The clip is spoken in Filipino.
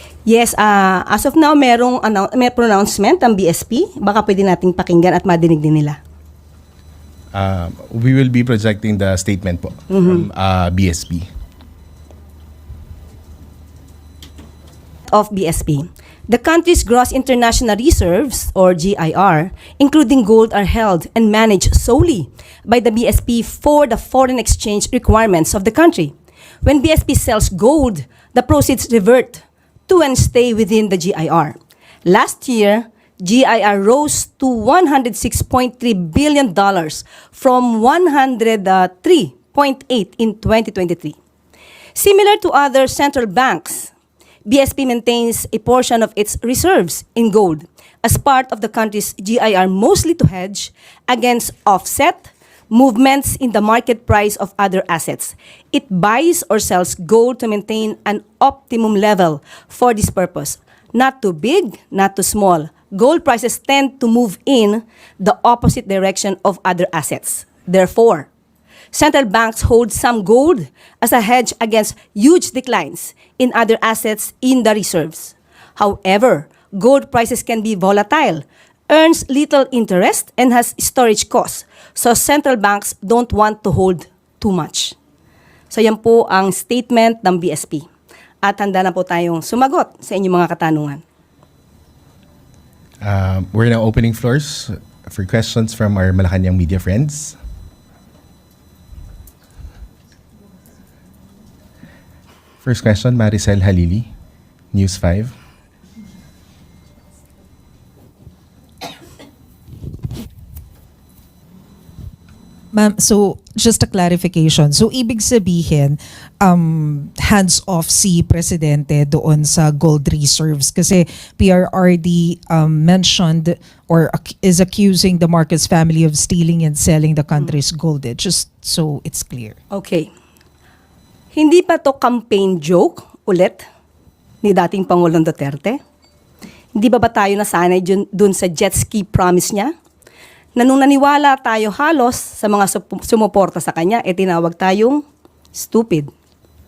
Yes, ah, as of now, merong may pronouncement ang BSP. Baka pwede nating pakinggan at madinig din nila. Uh, we will be projecting the statement po from uh, BSP. of BSP. The country's gross international reserves, or GIR, including gold, are held and managed solely by the BSP for the foreign exchange requirements of the country. When BSP sells gold, the proceeds revert to and stay within the GIR. Last year, GIR rose to $106.3 billion from $103.8 in 2023. Similar to other central banks, BSP maintains a portion of its reserves in gold as part of the country's GIR, mostly to hedge against offset movements in the market price of other assets. It buys or sells gold to maintain an optimum level for this purpose. Not too big, not too small. Gold prices tend to move in the opposite direction of other assets. Therefore, Central banks hold some gold as a hedge against huge declines in other assets in the reserves. However, gold prices can be volatile, earns little interest, and has storage costs. So central banks don't want to hold too much. So yan po ang statement ng BSP. At handa na po tayong sumagot sa inyong mga katanungan. Uh, we're now opening floors for questions from our Malacanang media friends. First question, Maricel Halili, News 5. Ma'am, so just a clarification. So ibig sabihin, um, hands off si Presidente doon sa gold reserves kasi PRRD um, mentioned or ac- is accusing the Marcos family of stealing and selling the country's gold. Just so it's clear. Okay. Hindi pa to campaign joke ulit ni dating Pangulong Duterte? Hindi ba ba tayo nasanay dun, sa jet ski promise niya? Na nung naniwala tayo halos sa mga sumuporta sa kanya, eh tinawag tayong stupid.